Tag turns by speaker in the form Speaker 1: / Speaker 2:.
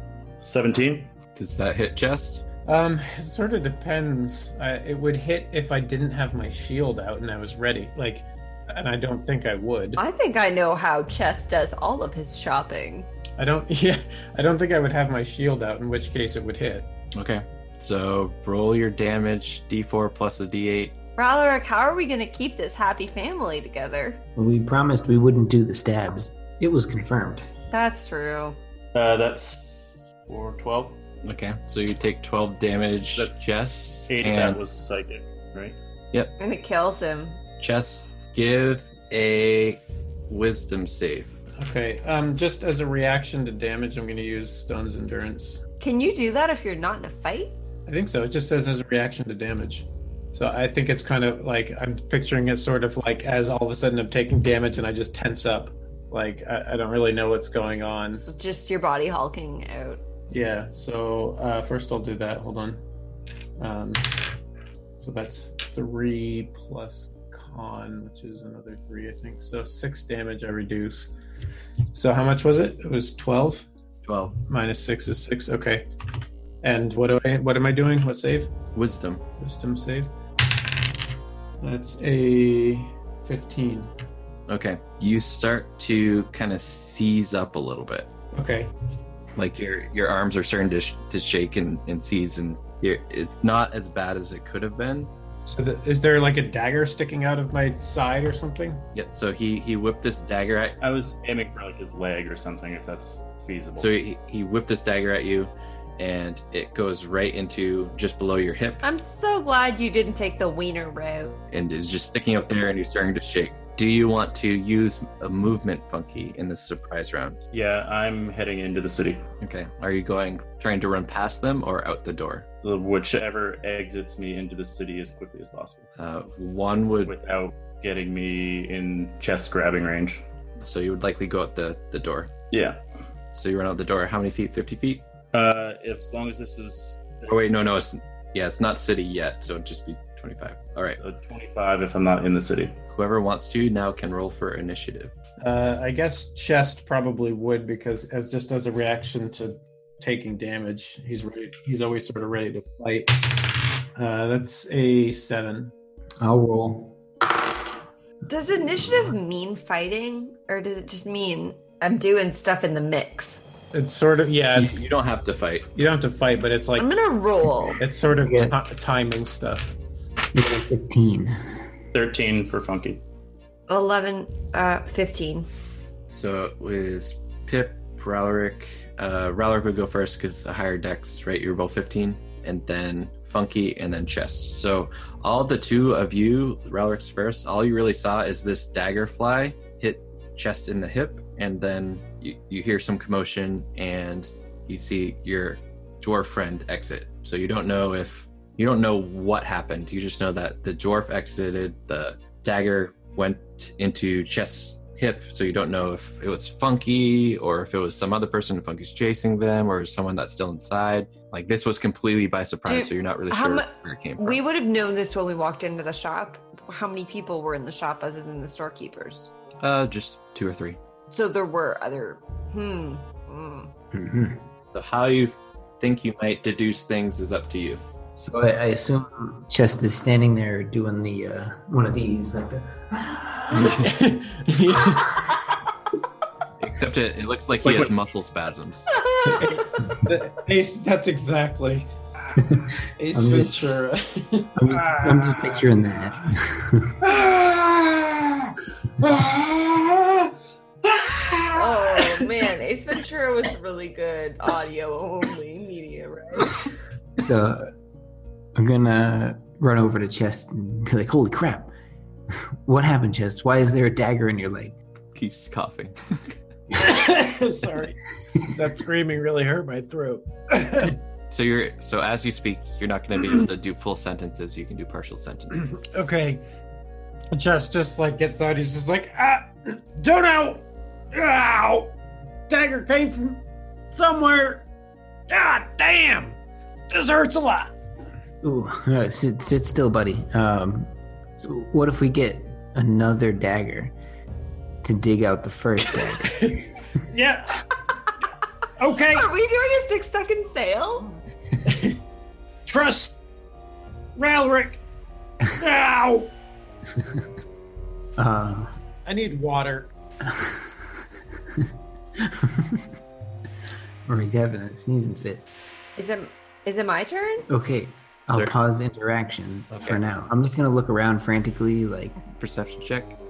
Speaker 1: 17?
Speaker 2: Does that hit chest?
Speaker 3: Um, it sort of depends. I, it would hit if I didn't have my shield out and I was ready. Like, and I don't think I would.
Speaker 4: I think I know how Chess does all of his shopping.
Speaker 3: I don't. Yeah, I don't think I would have my shield out. In which case, it would hit.
Speaker 2: Okay. So roll your damage, d4 plus a d8.
Speaker 4: Ralaric, how are we going to keep this happy family together?
Speaker 5: We promised we wouldn't do the stabs. It was confirmed.
Speaker 4: That's true.
Speaker 1: Uh, that's four twelve.
Speaker 2: Okay. So you take 12 damage, That's Chess.
Speaker 1: Eight of that was psychic, right?
Speaker 2: Yep.
Speaker 4: And it kills him.
Speaker 2: Chess, give a wisdom save.
Speaker 3: Okay. Um, just as a reaction to damage, I'm going to use Stone's Endurance.
Speaker 4: Can you do that if you're not in a fight?
Speaker 3: I think so. It just says as a reaction to damage. So I think it's kind of like I'm picturing it sort of like as all of a sudden I'm taking damage and I just tense up. Like I, I don't really know what's going on.
Speaker 4: It's just your body hulking out.
Speaker 3: Yeah. So uh, first I'll do that. Hold on. Um, so that's three plus con, which is another three, I think. So six damage I reduce. So how much was it? It was twelve.
Speaker 2: 12.
Speaker 3: Minus six is six. Okay. And what do I? What am I doing? What save?
Speaker 2: Wisdom.
Speaker 3: Wisdom save. That's a fifteen.
Speaker 2: Okay. You start to kind of seize up a little bit.
Speaker 3: Okay.
Speaker 2: Like your your arms are starting to, sh- to shake and, and seize, and you're, it's not as bad as it could have been.
Speaker 3: So the, is there like a dagger sticking out of my side or something?
Speaker 2: Yeah. So he he whipped this dagger at.
Speaker 1: I was aiming for like his leg or something, if that's feasible.
Speaker 2: So he he whipped this dagger at you, and it goes right into just below your hip,
Speaker 4: I'm so glad you didn't take the wiener route.
Speaker 2: and is just sticking up there, and you're starting to shake. Do you want to use a movement funky in this surprise round?
Speaker 1: yeah, I'm heading into the city.
Speaker 2: Okay. Are you going trying to run past them or out the door?
Speaker 1: Whichever exits me into the city as quickly as possible.
Speaker 2: Uh, one would
Speaker 1: without getting me in chest grabbing range.
Speaker 2: So you would likely go out the the door.
Speaker 1: Yeah.
Speaker 2: So you run out the door. How many feet? Fifty feet?
Speaker 1: Uh, if, as long as this is
Speaker 2: Oh wait, no, no, it's yeah, it's not city yet. So it'd just be twenty five. All right.
Speaker 1: uh, 25, if I'm not in the city.
Speaker 2: Whoever wants to now can roll for initiative.
Speaker 3: Uh, I guess chest probably would because as just as a reaction to taking damage, he's ready. He's always sort of ready to fight. Uh, that's a seven.
Speaker 5: I'll roll.
Speaker 4: Does initiative mean fighting, or does it just mean I'm doing stuff in the mix?
Speaker 3: It's sort of yeah. It's,
Speaker 2: you don't have to fight.
Speaker 3: You don't have to fight, but it's like
Speaker 4: I'm gonna roll.
Speaker 3: it's sort of ti- timing stuff.
Speaker 5: Fifteen.
Speaker 1: 13 for Funky.
Speaker 4: 11, uh, 15.
Speaker 2: So it was Pip, Ralric. Uh, Ralric would go first because a higher dex, right? You were both 15, and then Funky, and then Chest. So all the two of you, Ralric's first, all you really saw is this dagger fly hit Chest in the hip, and then you, you hear some commotion, and you see your dwarf friend exit. So you don't know if you don't know what happened. You just know that the dwarf exited, the dagger went into Chest's hip, so you don't know if it was Funky or if it was some other person Funky's chasing them or someone that's still inside. Like this was completely by surprise,
Speaker 4: Dude,
Speaker 2: so you're not really
Speaker 4: how
Speaker 2: sure
Speaker 4: mu-
Speaker 2: where it came from.
Speaker 4: We would have known this when we walked into the shop. How many people were in the shop other than the storekeepers?
Speaker 2: Uh, just two or three.
Speaker 4: So there were other. Hmm. hmm.
Speaker 5: Mm-hmm.
Speaker 2: So how you think you might deduce things is up to you.
Speaker 5: So I, I assume Chest is standing there doing the uh, one of these, like the
Speaker 2: Except it, it looks like,
Speaker 3: Like
Speaker 2: he has
Speaker 3: what-
Speaker 2: muscle spasms.
Speaker 3: The- Ace, that's exactly. Ace
Speaker 5: I'm just-
Speaker 3: Ventura.
Speaker 5: I'm, I'm just picturing that.
Speaker 4: Oh man, Ace Ventura was really good audio only media, right?
Speaker 5: so I'm gonna run over to Chest and be like, "Holy crap! What happened, Chest? Why is there a dagger in your leg?"
Speaker 2: He's coughing.
Speaker 3: Sorry, that screaming really hurt my throat.
Speaker 2: So you're so as you speak, you're not going to be able to do full sentences. You can do partial sentences.
Speaker 3: Okay. Chess just like gets out. He's just like, ah, don't know. Ow! Dagger came from somewhere. God damn! This hurts a lot.
Speaker 5: Ooh, uh, sit, sit still, buddy. Um, so what if we get another dagger to dig out the first dagger?
Speaker 3: Yeah. Okay.
Speaker 4: Are we doing a six second sale?
Speaker 3: Trust Ralric. Ow!
Speaker 5: Uh,
Speaker 3: I need water.
Speaker 5: or he's having a sneezing fit.
Speaker 4: Is it is it my turn?
Speaker 5: Okay, I'll pause interaction for now. I'm just gonna look around frantically, like
Speaker 2: perception check